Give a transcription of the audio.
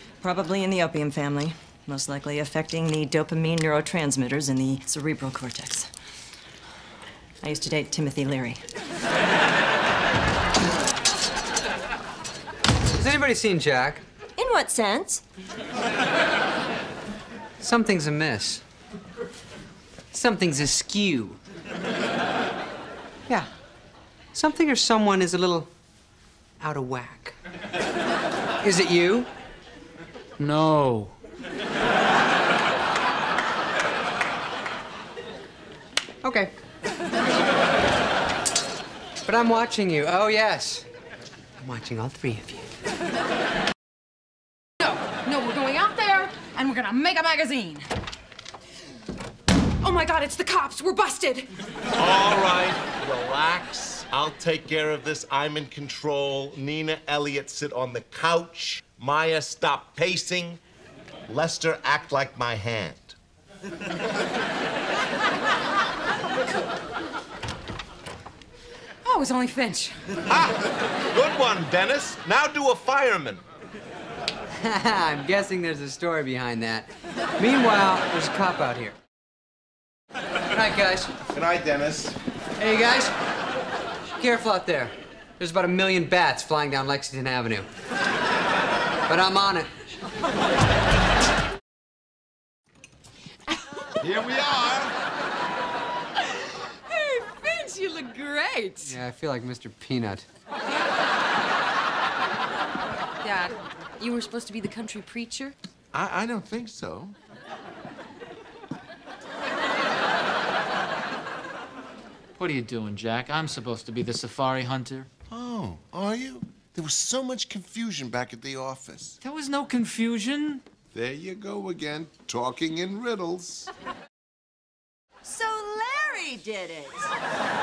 probably in the opium family, most likely affecting the dopamine neurotransmitters in the cerebral cortex. I used to date Timothy Leary. Has anybody seen Jack? In what sense? Something's amiss. Something's askew. Yeah. Something or someone is a little out of whack. Is it you? No. Okay. But I'm watching you. Oh, yes. I'm watching all three of you. No, no, we're going out there and we're gonna make a magazine. Oh my god, it's the cops. We're busted. All right, relax. I'll take care of this. I'm in control. Nina Elliott, sit on the couch. Maya, stop pacing. Lester, act like my hand. Oh, it was only Finch. Ah, good one, Dennis. Now do a fireman. I'm guessing there's a story behind that. Meanwhile, there's a cop out here. Good night, guys. Good night, Dennis. Hey, guys. Careful out there. There's about a million bats flying down Lexington Avenue. But I'm on it. Here we are. Hey, Finch, you look great. Yeah, I feel like Mr. Peanut. Dad, you were supposed to be the country preacher? I, I don't think so. What are you doing, Jack? I'm supposed to be the safari hunter. Oh, are you? There was so much confusion back at the office. There was no confusion. There you go again, talking in riddles. So Larry did it.